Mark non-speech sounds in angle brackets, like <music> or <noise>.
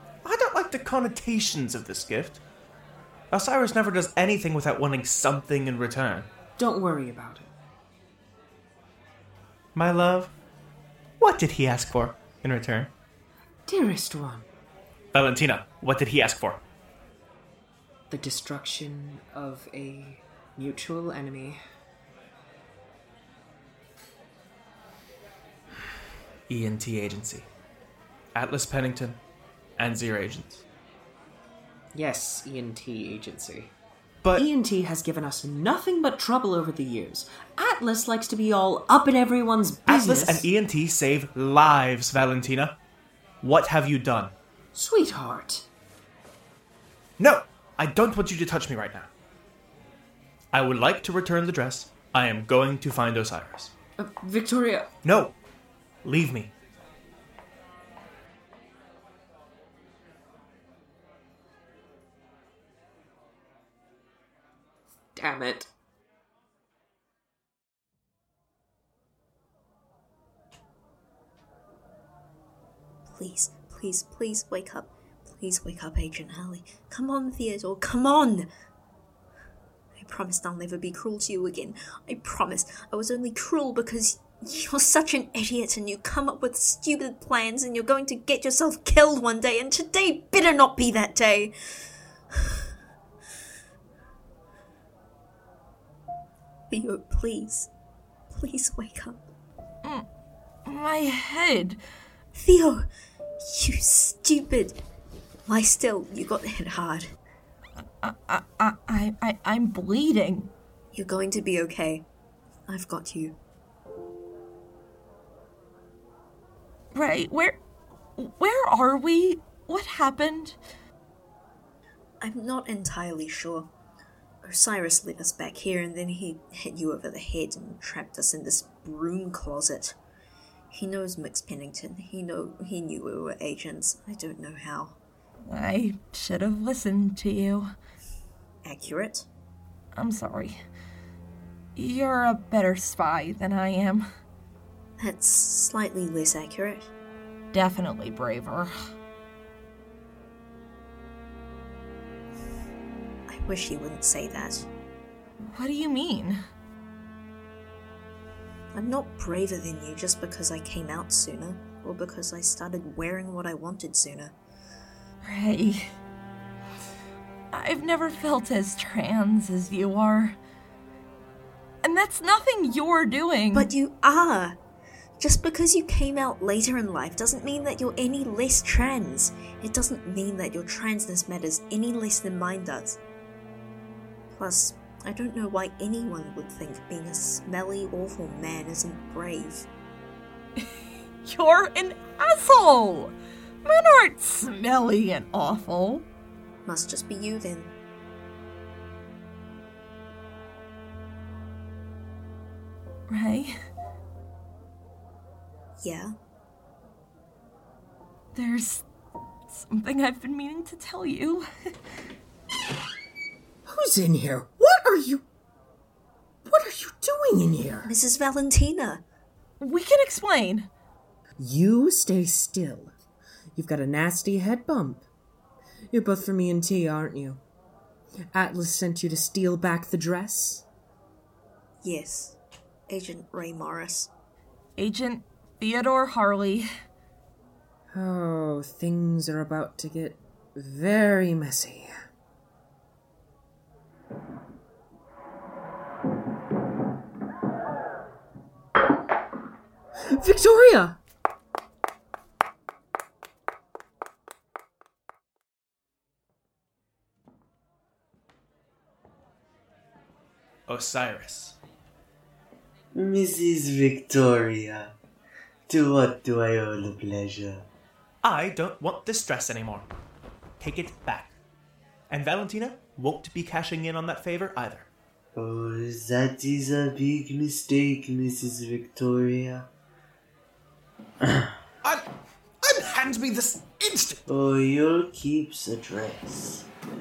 I don't like the connotations of this gift. Osiris never does anything without wanting something in return. Don't worry about it. My love, what did he ask for in return? Dearest one, Valentina, what did he ask for? the destruction of a mutual enemy. ENT E Agency, Atlas Pennington, and Zero Agents. Yes, ENT agency. But ENT has given us nothing but trouble over the years. Atlas likes to be all up in everyone's business. Atlas and E- ENT save lives, Valentina. What have you done? Sweetheart, No, I don't want you to touch me right now. I would like to return the dress. I am going to find Osiris. uh, Victoria, No, leave me. damn it. Please, please, please wake up. Please wake up, Agent Hallie. Come on, Theodore, come on! I promise I'll never be cruel to you again. I promise. I was only cruel because you're such an idiot and you come up with stupid plans and you're going to get yourself killed one day, and today better not be that day! <sighs> Theo, please. Please wake up. My head. Theo, you stupid. Lie still, you got hit hard. I, I, I, I, I'm bleeding. You're going to be okay. I've got you. Right, where. Where are we? What happened? I'm not entirely sure. Osiris led us back here and then he hit you over the head and trapped us in this broom closet. He knows Mix Pennington. He know he knew we were agents. I don't know how. I should have listened to you. Accurate? I'm sorry. You're a better spy than I am. That's slightly less accurate. Definitely braver. I wish he wouldn't say that. What do you mean? I'm not braver than you just because I came out sooner, or because I started wearing what I wanted sooner. Ray. I've never felt as trans as you are. And that's nothing you're doing. But you are! Just because you came out later in life doesn't mean that you're any less trans. It doesn't mean that your transness matters any less than mine does. Plus, I don't know why anyone would think being a smelly, awful man isn't brave. you're an asshole! Men aren't smelly and awful. Must just be you then. Ray, Yeah? there's something I've been meaning to tell you. Who's in here? What are you. What are you doing in here? Mrs. Valentina! We can explain. You stay still. You've got a nasty head bump. You're both from ENT, aren't you? Atlas sent you to steal back the dress? Yes. Agent Ray Morris. Agent Theodore Harley. Oh, things are about to get very messy. Victoria! Osiris. Mrs. Victoria, to what do I owe the pleasure? I don't want this dress anymore. Take it back. And Valentina won't be cashing in on that favor either. Oh, that is a big mistake, Mrs. Victoria. Un- unhand me this instant! Oh, you'll keep the dress,